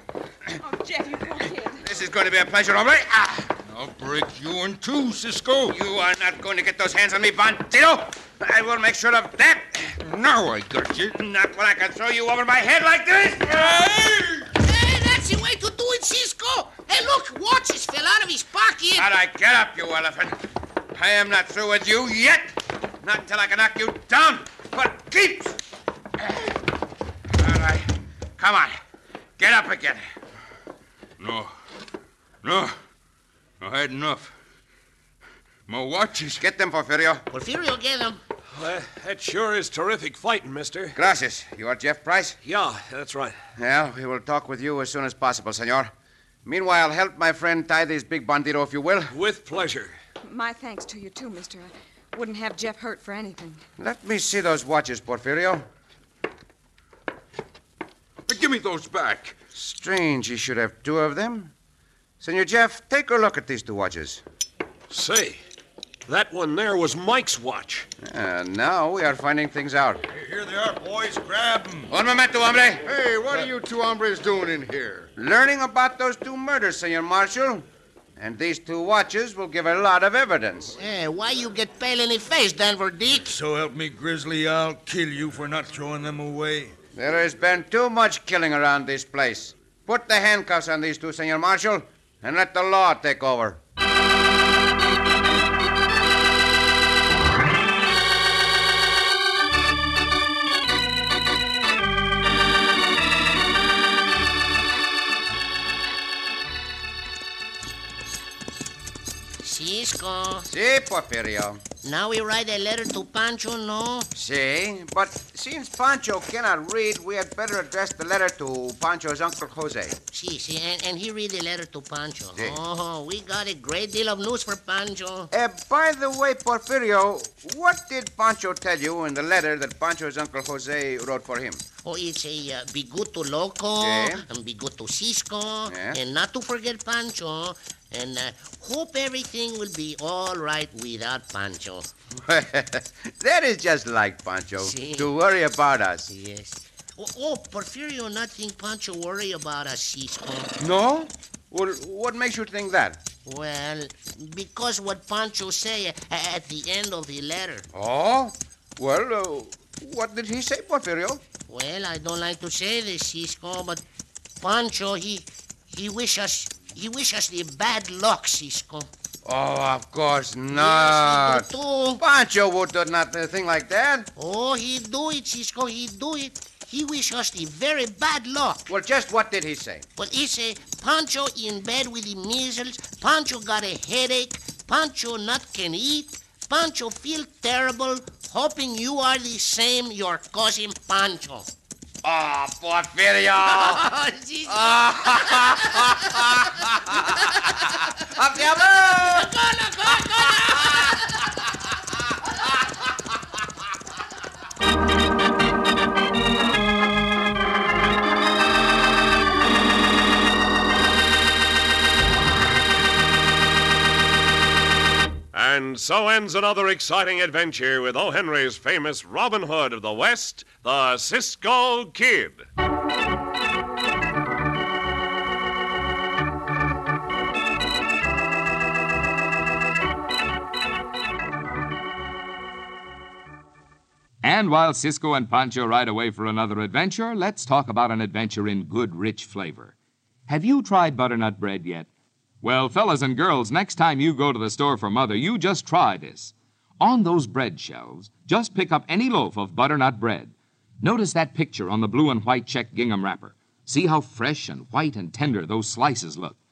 Oh, Jeff, you poor kid. This is going to be a pleasure, hombre. Ah, I'll break you in two, Cisco. you are not going to get those hands on me, Bandito. I will make sure of that. Now I got you. Not when I can throw you over my head like this. Hey, that's the way to do it, Cisco. Hey, look, watches fell out of his pocket. All right, get up, you elephant. I am not through with you yet. Not until I can knock you down. But keeps. All right. Come on. Get up again. No. No. I had enough. My watches. Get them, Porfirio. Porfirio, get him. Well, that sure is terrific fighting, mister. Gracias. You are Jeff Price? Yeah, that's right. Well, we will talk with you as soon as possible, senor. Meanwhile, help my friend tie this big bandito, if you will. With pleasure. My thanks to you, too, mister. I wouldn't have Jeff hurt for anything. Let me see those watches, Porfirio. Give me those back. Strange he should have two of them. Senor Jeff, take a look at these two watches. Say, that one there was Mike's watch. And Uh, now we are finding things out. Here they are, boys. Grab 'em. Un momento, hombre. Hey, what are you two hombres doing in here? Learning about those two murders, Senor Marshal. And these two watches will give a lot of evidence. Hey, why you get pale in the face, Denver Dick? So help me, Grizzly, I'll kill you for not throwing them away. There has been too much killing around this place. Put the handcuffs on these two, Senor Marshal, and let the law take over. Cisco. Si, Porfirio. Now we write a letter to Pancho, no? Si, but since Pancho cannot read, we had better address the letter to Pancho's Uncle Jose. Si, si, and, and he read the letter to Pancho. Si. Oh, we got a great deal of news for Pancho. Uh, by the way, Porfirio, what did Pancho tell you in the letter that Pancho's Uncle Jose wrote for him? Oh, it's a uh, biguto loco, Si. and biguto Cisco, Yeah. and not to forget Pancho. And uh, hope everything will be all right without Pancho. that is just like Pancho, Si. to worry about us. Yes. Oh, oh Porfirio, not think Pancho worry about us, Cisco. No? Well, what makes you think that? Well, because what Pancho say a- at the end of the letter. Oh? Well, uh, what did he say, Porfirio? Well, I don't like to say this, Cisco, but Pancho, he he wish us he wish us the bad luck, Cisco. Oh, of course not. Yes, he do too. Pancho would do not a thing like that. Oh, he do it, Cisco, he do it. He wish us the very bad luck. Well, just what did he say? But he say Pancho in bed with the measles, Pancho got a headache, Pancho not can eat, Pancho feel terrible, hoping you are the same your cousin Pancho. Oh, Porfirio! Cisco. ¡Up the above! And so ends another exciting adventure with O. Henry's famous Robin Hood of the West, the Cisco Kid. And while Cisco and Pancho ride away for another adventure, let's talk about an adventure in good, rich flavor. Have you tried butternut bread yet? Well, fellas and girls, next time you go to the store for mother, you just try this. On those bread shelves, just pick up any loaf of butternut bread. Notice that picture on the blue and white check gingham wrapper. See how fresh and white and tender those slices look.